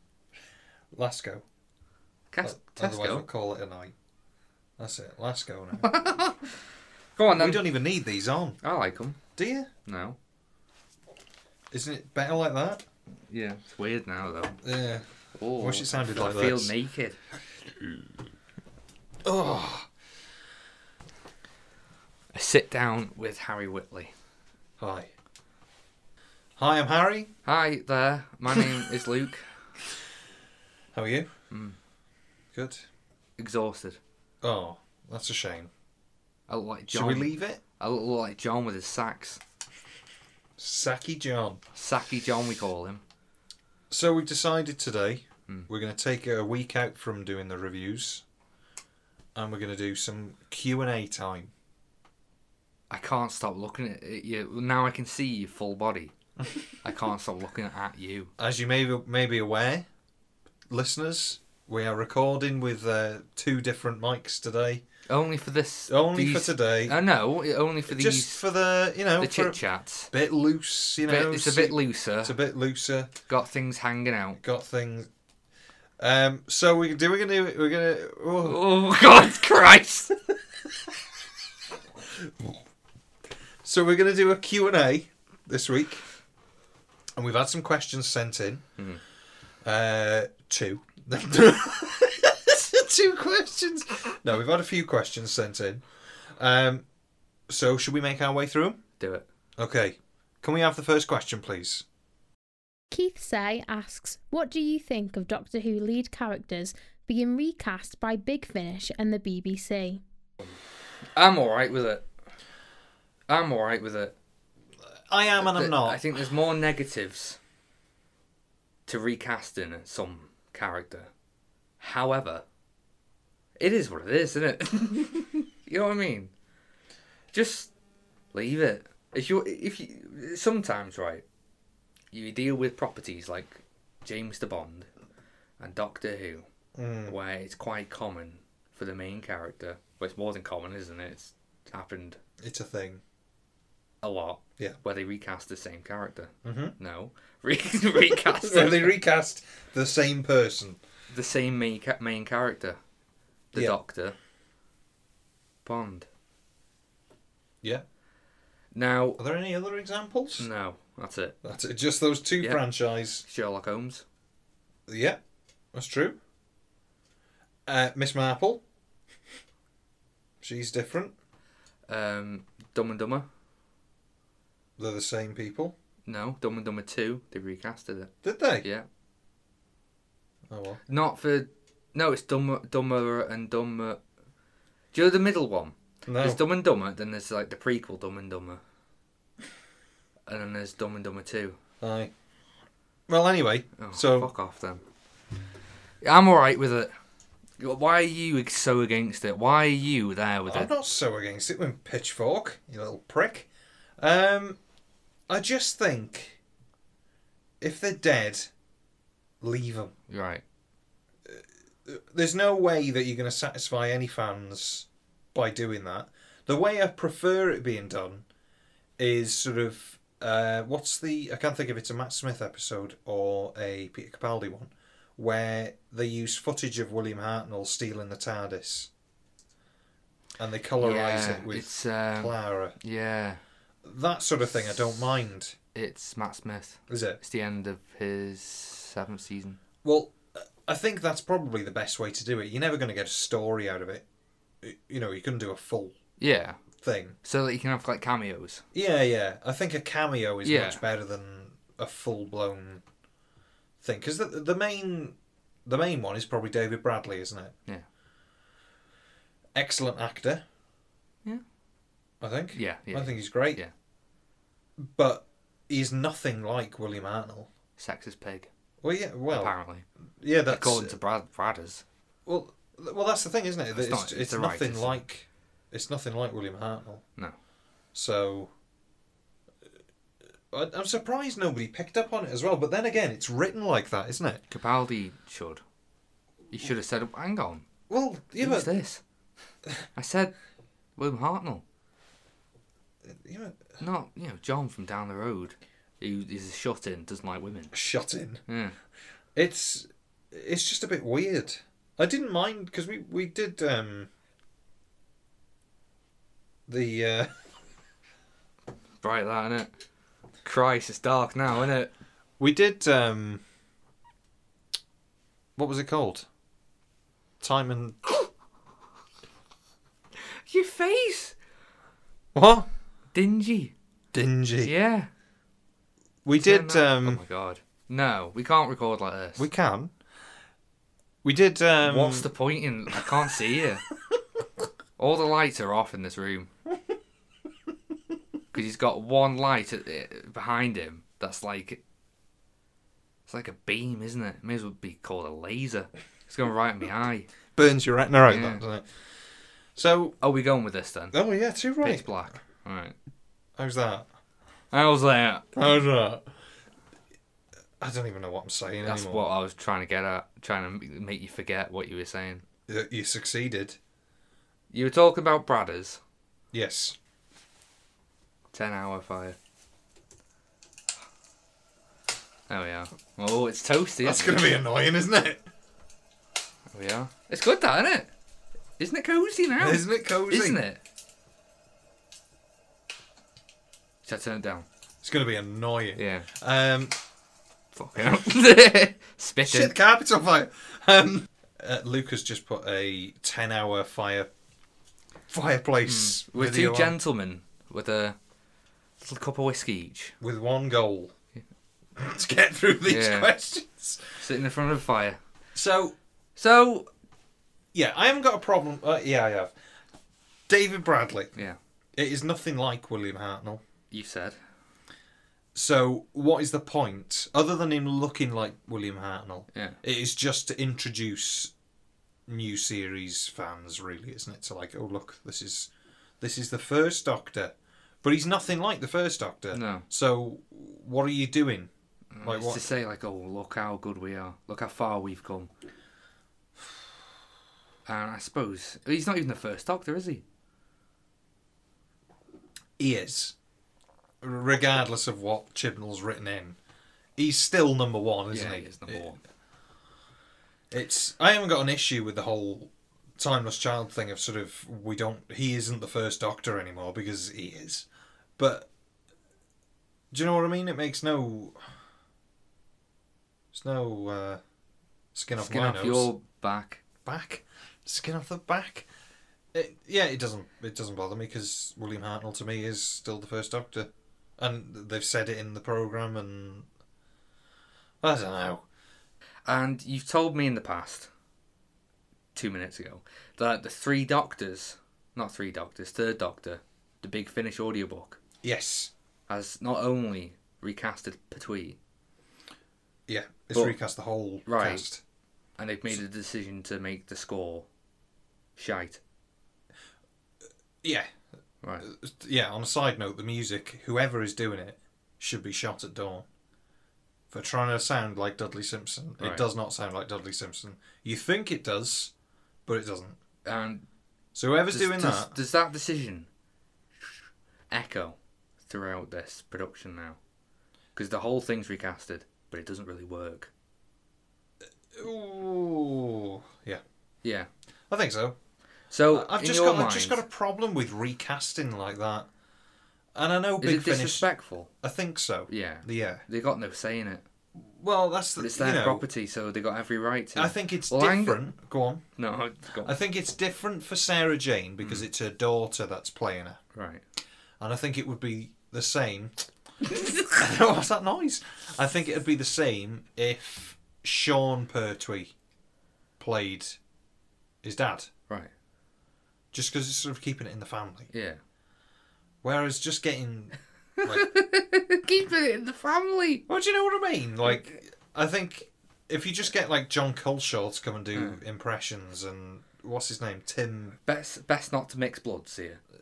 Lasco. Oh, Cas- Otherwise, we'll Tesco. call it a night. That's it. Lasco now. Go on we then. don't even need these on, I like them. do you? No. Isn't it better like that? Yeah. It's weird now though. Yeah. Oh, Wish it sounded like I feel this. naked. Oh. A sit down with Harry Whitley. Hi. Hi, I'm Harry. Hi there. My name is Luke. How are you? Mm. Good. Exhausted. Oh, that's a shame. I look like Should John. we leave it? I look like John with his sacks. Sacky John. Sacky John, we call him. So we've decided today Mm. we're going to take a week out from doing the reviews, and we're going to do some Q and A time. I can't stop looking at at you. Now I can see your full body. I can't stop looking at you. As you may be, may be aware, listeners, we are recording with uh, two different mics today. Only for this. Only these- for today. Uh, no, only for these. Just for the you know the for chit a chats. bit loose, you know. It's a see- bit looser. It's a bit looser. Got things hanging out. got things. Um, so we do we're gonna we're gonna oh, Oh God, Christ! so we're gonna do a Q and A this week, and we've had some questions sent in. Uh, two, two questions. No, we've had a few questions sent in. Um, so should we make our way through them? Do it. Okay. Can we have the first question, please? Keith Say asks, What do you think of Doctor Who lead characters being recast by Big Finish and the BBC? I'm all right with it. I'm all right with it. I am and Th- I'm not. I think there's more negatives to recasting some character. However, it is what it is, isn't it? you know what I mean? Just leave it. If you if you sometimes right, you deal with properties like James the Bond and Doctor Who, Hmm. where it's quite common for the main character. Well, it's more than common, isn't it? It's happened It's a thing. a lot. Yeah. Where they recast the same character. Mhm. No. Re- recast So they the, recast the same person. the same main, ca- main character. The Yeah. Doctor. Bond. Yeah. Now, Are there any other examples? no, that's it. That's it. Just those two Yeah. franchise. Sherlock Holmes. Yeah, that's true. Uh, Miss Marple. She's different. Um, Dumb and Dumber. They're the same people. No, Dumb and Dumber 2. They recasted it. Did they? Yeah. Oh well. Not for. No, it's Dumber, Dumber and Dumber. Do you know the middle one? No. There's Dumb and Dumber, then there's like the prequel Dumb and Dumber. And then there's Dumb and Dumber 2. Aye. Well, anyway, Oh, so fuck off then. I'm all right with it. Why are you so against it? Why are you there with I'm it? not so against it when Pitchfork, you little prick. Um, I just think if they're dead, leave them. Right. there's no way that you're going to satisfy any fans by doing that. The way I prefer it being done is sort of uh, what's the I can't think if it's a Matt Smith episode or a Peter Capaldi one where they use footage of William Hartnell stealing the TARDIS and they colorise yeah, it with it's um, Clara. yeah, That sort of thing I don't mind. it's Matt Smith. Is it? It's the end of his seventh season. Well, I think that's probably the best way to do it. You're never going to get a story out of it. You know, you couldn't do a full Yeah, thing. so that you can have like cameos. Yeah, yeah. I think a cameo is Yeah. much better than a full blown thing because the the main the main one is probably David Bradley, isn't it? Yeah. Excellent actor. Yeah. I think. Yeah, yeah. I think he's great. Yeah. But he's nothing like William Hartnell. Sexist pig, Well, yeah. Well, apparently, yeah. Oh, That's according to Brad Bradders. well. th- Well, that's the thing, isn't it? That It's It's, not- it's, it's the nothing writers. like it's nothing like William Hartnell. No. So I- I'm surprised nobody picked up on it as well. But then again, it's written like that, isn't it? Capaldi should. He should have said, "Hang on, Well, yeah, who's but this?" I said, "William Hartnell." you know, Not, you know, John from down the road, who is a shut in, doesn't like women. shut in. Yeah. It's it's just a bit weird. I didn't mind because we we did um the uh Right, that, innit? Christ, it's dark now, innit? we did um what was it called? Time and Your face! what? Dingy. Dingy. Yeah. we did Yeah, no. um Oh my god. No, we can't record like this. we can. We did um What's the point in. I can't see you. All the lights are off in this room. Because he's got one light at the, behind him that's like. It's like a beam, isn't it? May as well be called a laser. It's going right in my eye. burns your retina out Yeah. that, doesn't it? So Oh, we going with this then? oh yeah, too right. Pitch black. Alright. How's that? How's that? How's that? I don't even know what I'm saying That's anymore. what I was trying to get at. Trying to m- make you forget what you were saying. that you succeeded. You were talking about Bradders. Yes. 10 hour fire. There we are. Oh, it's toasty. That's isn't going to be annoying, isn't it? it? There we are. It's good, that, isn't it? Isn't it cozy now? Isn't it cozy? Isn't it? Should I turn it down? It's going to be annoying. Yeah. Um, Fuck it. Spitting. shit, the carpet's on fire. Um, uh, Luke has just put a 10 hour fire fireplace Hmm. We're video two on gentlemen with a little cup of whiskey each, with one goal to get through these Yeah. questions. sitting in front of a fire. So, So, yeah, I haven't got a problem. Uh, yeah, I have. David Bradley. yeah, It is nothing like William Hartnell. you said. So, what is the point, other than him looking like William Hartnell? Yeah. It is just to introduce new series fans, really, isn't it? To like, oh look, this is this is the first Doctor, but he's nothing like the first Doctor. No. Mm, So, what are you doing? Like It's what? to say like, oh, look how good we are. Look how far we've come. And I suppose he's not even the first Doctor, is he? He is, regardless of what Chibnall's written in, he's still number one, isn't yeah, he? he is number It- one. It's I haven't got an issue with the whole timeless child thing of sort of we don't he isn't the first doctor anymore because he is. But do you know what I mean? It makes no It's no uh, skin off Skin my off nose. your back. back. Skin off the back. It, yeah, it doesn't it doesn't bother me because William Hartnell to me is still the first doctor. And they've said it in the program and I don't know. And you've told me in the past, two minutes ago, that the three Doctors, not three Doctors, third Doctor, the Big Finish audiobook, Yes. has not only recasted Petwee, Yeah, it's But- recast the whole Right. cast. and they've made a decision to make the score shite. Yeah, Right. yeah. On a side note, the music, whoever is doing it, should be shot at dawn. For trying to sound like Dudley Simpson, it Right. does not sound like Dudley Simpson. You think it does, but it doesn't. And So whoever's does, doing does- that, Does that decision echo throughout this production now? Because the whole thing's recasted, but it doesn't really work. ooh, yeah, Yeah. I think so. So I've in just your got, I've just got mind, a problem with recasting like that, and I know is Big it Finish. disrespectful? I think so. Yeah. Yeah. They got no say in it. Well, that's the It's you their know, property, so they got every right to. I think it's Well, I'm- different. Go on. no, it's got, I think it's different for Sarah Jane because it's her daughter that's playing her. right. And I think it would be the same. Oh, What's that noise? I think it would be the same if Sean Pertwee played his dad, Right. just because it's sort of keeping it in the family. Yeah. Whereas just getting. Keeping it in the family. Well, do you know what I mean? Like, I think if you just get like John Culshaw to come and do impressions and what's his name? Tim Best, best not to mix bloods here.